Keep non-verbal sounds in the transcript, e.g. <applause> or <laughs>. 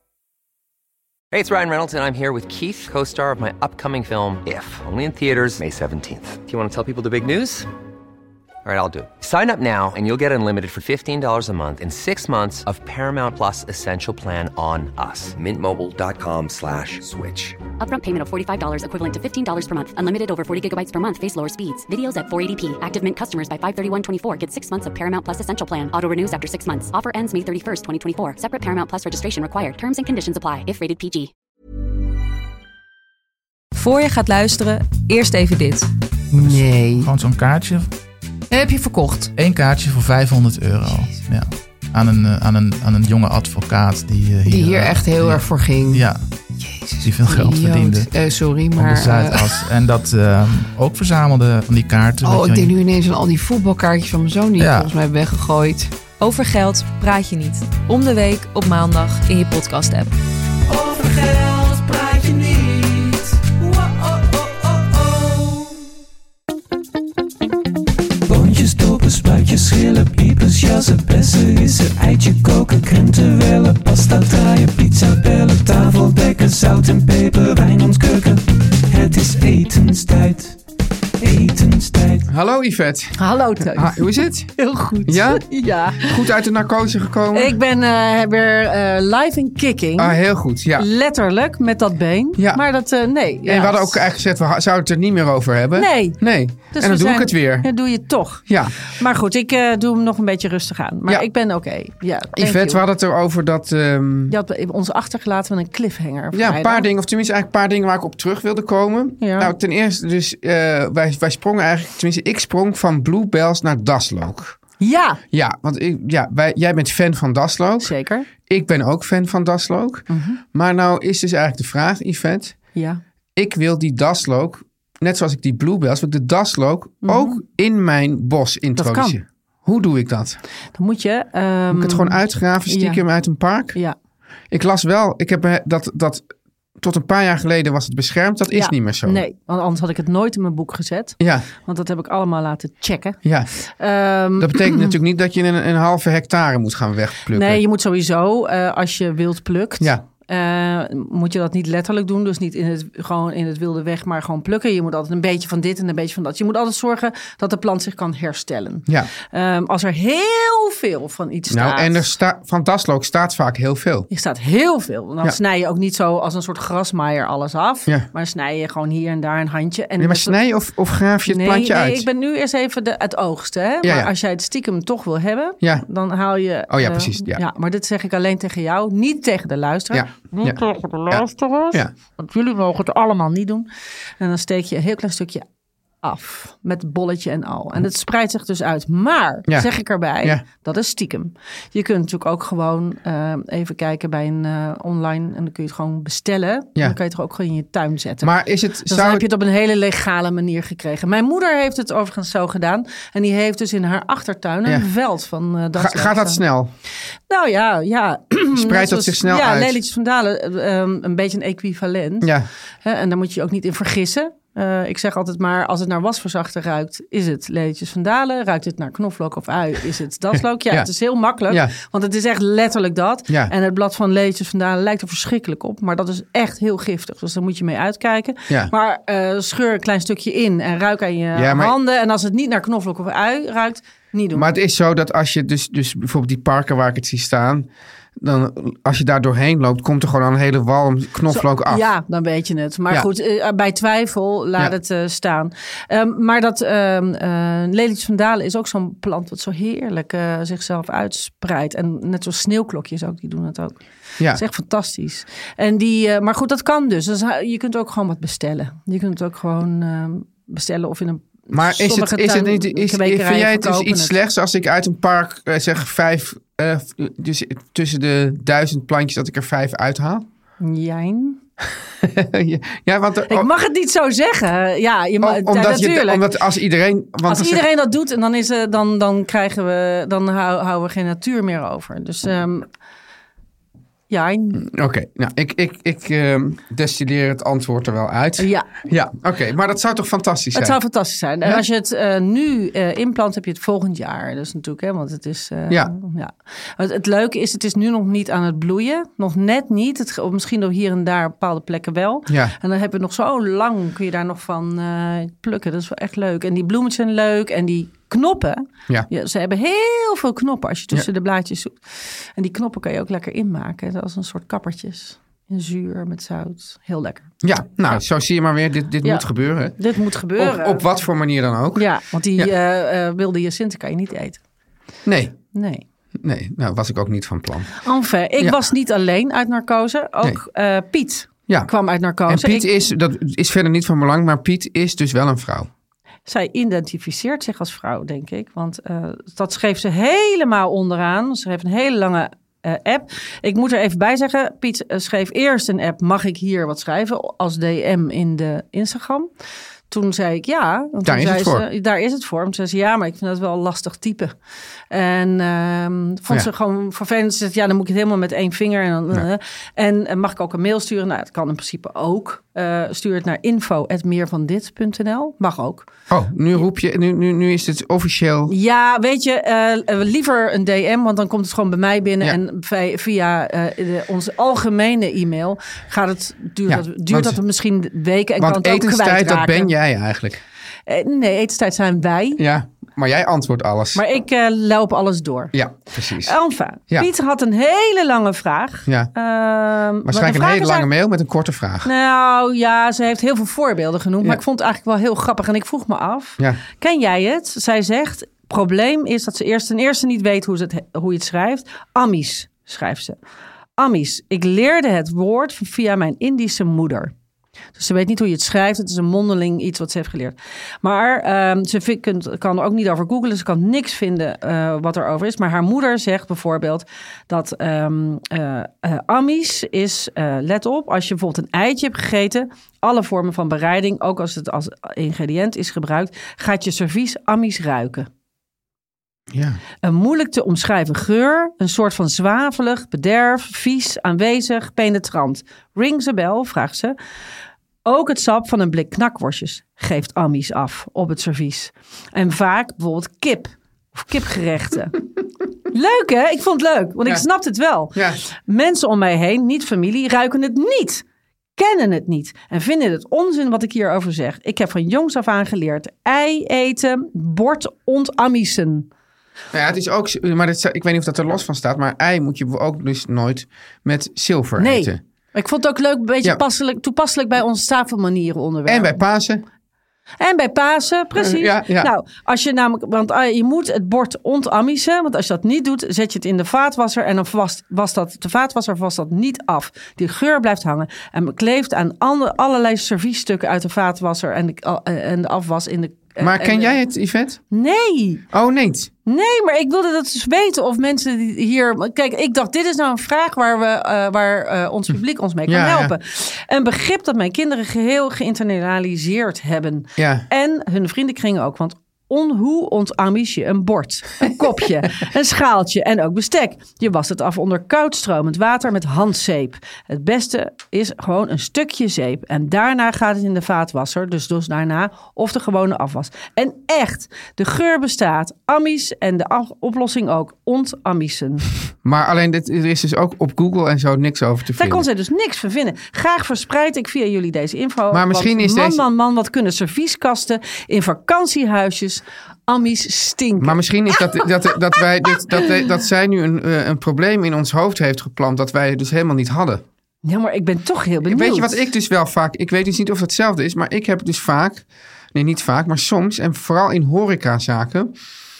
Hey, it's Ryan Reynolds, and I'm here with Keith, co star of my upcoming film, If, only in theaters, May 17th. Do you want to tell people the big news? All right, I'll do it. Sign up now and you'll get unlimited for $15 a month in six months of Paramount Plus Essential Plan on us. Mintmobile.com slash switch. Upfront payment of $45 equivalent to $15 per month. Unlimited over 40 gigabytes per month. Face lower speeds. Videos at 480p. Active Mint customers by 531.24 get six months of Paramount Plus Essential Plan. Auto renews after six months. Offer ends May 31st, 2024. Separate Paramount Plus registration required. Terms and conditions apply if rated PG. Voor je gaat luisteren, eerst even dit. Nee. Gewoon zo'n kaartje. Heb je verkocht? Eén kaartje voor 500 euro. Ja. Aan, een, eh, aan, een, aan een jonge advocaat die eh, hier... Die hier eh, echt heel ja, erg voor ging. Ja, die veel geld Idioot. verdiende. Eh, sorry, Aan maar... de Zuidas. En dat eh, ook verzamelde van die kaarten. eh, met oh, ik hun- denk nu ineens aan al die voetbalkaartjes van mijn zoon die ik Ja. volgens mij heb weggegooid. Over geld praat je niet. Om de week op maandag in je podcast-app. Boontjes, dopen, spuitjes, schillen, piepers, jassen, bessen, rissen, eitje koken, krenten wellen, pasta draaien, pizza bellen, tafel dekken, zout en peper, wijn ontkurken. Het is etenstijd, etenstijd. Hallo Yvette. Hallo Teun. Ah, hoe is het? Heel goed. Ja? <laughs> Ja. Goed uit de narcose gekomen? Ik ben eh, weer eh, live in kicking. Ah, heel goed, ja. Letterlijk, met dat been. Ja. Maar dat, eh, nee. En we hadden ook eigenlijk gezegd, we ha- zouden het er niet meer over hebben. Nee. Nee. Dus en we dan doe zijn- ik het weer. Dat doe je toch. Ja. Maar goed, ik eh, doe hem nog een beetje rustig aan. Maar Ja. ik ben oké. Ja, thank Yvette, we you. hadden het erover dat... ehm, Je had ons achtergelaten met een cliffhanger. ja, een vrijdag. paar dingen, of tenminste eigenlijk een paar dingen waar ik op terug wilde komen. Ja. Nou, ten eerste dus, eh, wij, wij sprongen eigenlijk, tenminste ik sprong van Bluebells naar Daslook. Ja, Ja, want ik, ja, wij, jij bent fan van Daslook. zeker. Mhm. Ik ben ook fan van Daslook. Maar nou is dus eigenlijk de vraag, Yvette. Ja. ik wil die daslook, net zoals ik die bluebells, wil ik de daslook Mhm. ook in mijn bos introduceren. Hoe doe ik dat? Moet Dan moet je... ehm, ik het gewoon uitgraven, ja. stiekem uit een park? Ja. Ik las wel, ik heb eh, dat, dat tot een paar jaar geleden was het beschermd. Dat is Ja. niet meer zo. Nee, want anders had ik het nooit in mijn boek gezet. Ja, Want dat heb ik allemaal laten checken. ja. Ehm, <clears throat> Dat betekent natuurlijk niet dat je een, een halve hectare moet gaan wegplukken. nee, je moet sowieso, eh, als je wild plukt... Ja, Eh, moet je dat niet letterlijk doen. Dus niet in het, gewoon in het wilde weg, maar gewoon plukken. Je moet altijd een beetje van dit en een beetje van dat. Je moet altijd zorgen dat de plant zich kan herstellen. ja. Ehm, als er heel veel van iets staat. Nou, en er sta, van daslook staat vaak heel veel. er staat heel veel. Dan Ja. snij je ook niet zo als een soort grasmaaier alles af. Ja. Maar dan snij je gewoon hier en daar een handje. En Nee, maar dat- snij je of, of graaf je het nee, plantje nee, uit? ik ben nu eerst even de, het oogsten. Hè? maar ja. als jij het stiekem toch wil hebben, Ja. dan haal je... Oh ja, eh, precies, ja. maar dit zeg ik alleen tegen jou, niet tegen de luisteraar. Ja, Niet ja. tegen de luisteraars. Ja. Want jullie mogen het allemaal niet doen. En dan steek je een heel klein stukje af. Met bolletje en al. En het spreidt zich dus uit. Maar, Ja. zeg ik erbij, Ja. dat is stiekem. Je kunt natuurlijk ook gewoon eh, even kijken bij een eh, online. En dan kun je het gewoon bestellen. Dan kan je het toch ook gewoon in je tuin zetten. maar is het, Dus zou dan het- heb je het op een hele legale manier gekregen. Mijn moeder heeft het overigens zo gedaan. En die heeft dus in haar achtertuin een Ja. veld van eh ga- daslook gaat dat staan. snel? <laughs> Nou ja, ja. Spreidt dat Zoals- zich snel ja, uit? Lelietjes van Dalen, eh, ehm, een beetje een equivalent. Ja, Hè, en daar moet je je ook niet in vergissen. Eh, ik zeg altijd maar, als het naar wasverzachter ruikt, is het lelietjes van Dalen. Ruikt het naar knoflook of ui, is het <laughs> daslook. Ja, Ja. het is heel makkelijk, Ja. want het is echt letterlijk dat. Ja. En het blad van lelietjes van Dalen lijkt er verschrikkelijk op. Maar dat is echt heel giftig, dus daar moet je mee uitkijken. Ja. Maar eh, scheur een klein stukje in en ruik aan je Ja, maar- handen. En als het niet naar knoflook of ui ruikt, niet doen. Maar het is zo dat als je dus, dus bijvoorbeeld die parken waar ik het zie staan, dan als je daar doorheen loopt, komt er gewoon al een hele walm knoflook af. Ja, dan weet je het. Maar Ja. goed, eh, bij twijfel laat Ja. het eh, staan. Ehm, maar dat ehm eh, Lelietje van Dalen is ook zo'n plant wat zo heerlijk eh, zichzelf uitspreidt. En net zoals sneeuwklokjes ook, die doen dat ook. Ja. Dat is echt fantastisch. En die, eh, maar goed, dat kan dus. dus. eh, Je kunt ook gewoon wat bestellen. Je kunt het ook gewoon ehm, bestellen of in een maar is het, sommige is het tuin- niet, is, vind kwekerijen jij het dus verkopen iets slechts als ik uit een park eh, zeg vijf, eh, dus tussen de duizend plantjes dat ik er vijf uithaal? <laughs> Jijn. ja, want er- Ik mag het niet zo zeggen. Ja, je mag, om- ja, Oh. omdat, je, natuurlijk. omdat als iedereen... Want Als er zit- iedereen dat doet, en dan, is, eh, dan, dan, krijgen we, dan hou- houden we geen natuur meer over. Dus ehm, ja, Oké, nou, ik, ik, ik ehm, destilleer het antwoord er wel uit. Ja. Ja, oké. maar dat zou toch fantastisch het zijn? zou fantastisch zijn. En Ja. als je het eh, nu eh, inplant, heb je het volgend jaar. Dus natuurlijk, hè, want het is. eh, Ja. Het, het leuke is, het is nu nog niet aan het bloeien. Nog net niet. Het, ge- misschien nog hier en daar op bepaalde plekken wel. Ja. En dan heb je nog zo lang, kun je daar nog van eh, plukken. Dat is wel echt leuk. En die bloemetjes zijn leuk. En die knoppen. Ja. Ja, ze hebben heel veel knoppen als je tussen de blaadjes zoekt. En die knoppen kan je ook lekker inmaken. Dat is een soort kappertjes. En zuur met zout. Heel lekker. Ja, nou, zo zie je maar weer. Dit, dit Ja. moet gebeuren. Dit moet gebeuren. Op, op wat voor manier dan ook. Ja, want die eh, eh, wilde Jacinthe kan je niet eten. Nee, Nee. nee, nou was ik ook niet van plan. Enfin, ik Ja. was niet alleen uit narcose. Ook eh, Piet Ja. kwam uit narcose. En Piet Oh, Ik- is, dat is verder niet van belang, maar Piet is dus wel een vrouw. Zij identificeert zich als vrouw, denk ik. Want eh, dat schreef ze helemaal onderaan. Ze schreef een hele lange eh, app. Ik moet er even bij zeggen, Piet eh, schreef eerst een app. Mag ik hier wat schrijven? Als DM in de Instagram. Toen zei ik ja. En Daar toen is zei het voor. Ze, daar is het voor. En toen zei ze ja, maar ik vind dat wel lastig typen. En ehm, vond Ja. ze gewoon vervelend. Ze zei ja, dan moet ik het helemaal met één vinger. En, dan, eh. en eh, mag ik ook een mail sturen? Nou, dat kan in principe ook. Eh, stuur het naar info.meervandit.nl. Mag ook. Oh, nu roep je, nu, nu, nu is het officieel. Ja, weet je, eh, eh, liever een DM, want dan komt het gewoon bij mij binnen. Ja. En vi- via eh, de- onze algemene e-mail gaat het, duurt, Ja, dat, duurt want- dat misschien weken en kan Want het ook etenstijd, dat kwijtraken. ben jij eigenlijk. Eh, nee, etenstijd zijn wij, Ja, maar jij antwoordt alles. maar ik eh, loop alles door. Ja, precies. Enfin, Ja. Piet had een hele lange vraag. Ja. Ehm, maar de Waarschijnlijk een vraag hele is lange eigenlijk- mail met een korte vraag. Nou ja, ze heeft heel veel voorbeelden genoemd, maar ik vond het eigenlijk wel heel grappig. En ik vroeg me af, Ja. Ken jij het? Zij zegt, probleem is dat ze eerst ten eerste niet weet hoe, ze het, hoe je het schrijft. Amis, schrijft ze. Amis, ik leerde het woord via mijn Indische moeder. Dus ze weet niet hoe je het schrijft. Het is een mondeling iets wat ze heeft geleerd. Maar ehm, ze vi- kunt- kan er ook niet over googlen. Ze kan niks vinden eh, wat er over is. Maar haar moeder zegt bijvoorbeeld dat ehm, eh, eh, Amis is, eh, let op, als je bijvoorbeeld een eitje hebt gegeten, alle vormen van bereiding, ook als het als ingrediënt is gebruikt, gaat je servies Amis ruiken. Ja. Een moeilijk te omschrijven geur, een soort van zwavelig, bederf, vies, aanwezig, penetrant. Rings a bell, vraagt ze. Ook het sap van een blik knakworstjes geeft ammies af op het servies. En vaak bijvoorbeeld kip of kipgerechten. leuk hè? Ik vond het leuk, want ik Ja. snapte het wel. Ja. Mensen om mij heen, niet familie, ruiken het niet. Kennen het niet en vinden het onzin wat ik hierover zeg. Ik heb van jongs af aan geleerd: ei eten, bord ontamissen. Nou ja, het is ook, maar dit, ik weet niet of dat er los van staat, maar ei moet je ook dus nooit met zilver Nee. eten. Ik vond het ook leuk, een beetje Ja. passelijk, toepasselijk bij onze tafelmanieren onderwerp. En bij Pasen. En bij Pasen, precies. Ja, ja. Nou, als je namelijk, want ah, je moet het bord ontamissen. Want als je dat niet doet, zet je het in de vaatwasser. En dan was, was dat, de vaatwasser was dat niet af. Die geur blijft hangen. En kleeft aan ander, allerlei serviesstukken uit de vaatwasser en de, ah, eh, en de afwas in de. eh, Maar en ken de- jij het, Yvette? Nee. Oh, nee. Nee, maar ik wilde dat dus weten of mensen die hier. Kijk, ik dacht, dit is nou een vraag waar, we, eh, waar eh, ons publiek ons mee kan Hm. Ja, ja. helpen. Een begrip dat mijn kinderen geheel geïnternaliseerd hebben. Ja. En hun vriendenkringen ook. Want on, hoe ontamisch je een bord, een kopje, een schaaltje en ook bestek? Je wast het af onder koud stromend water met handzeep. Het beste is gewoon een stukje zeep. En daarna gaat het in de vaatwasser. Dus, dus daarna of de gewone afwas. En echt, de geur bestaat. Amies en de af- oplossing ook. Ontamiessen. Maar alleen, dit, er is dus ook op Google en zo niks over te Daar vinden. kon zij dus niks van vinden. Graag verspreid ik via jullie deze info. Maar misschien Want is man, deze- man, man, wat kunnen servieskasten in vakantiehuisjes ammies stinken. Maar misschien is dat, dat, dat, wij dit, dat, dat zij nu een, eh, een probleem in ons hoofd heeft geplant dat wij dus helemaal niet hadden. Ja, maar ik ben toch heel benieuwd. Weet je wat ik dus wel vaak... Ik weet dus niet of het hetzelfde is, maar ik heb dus vaak... Nee, niet vaak, maar soms en vooral in horecazaken...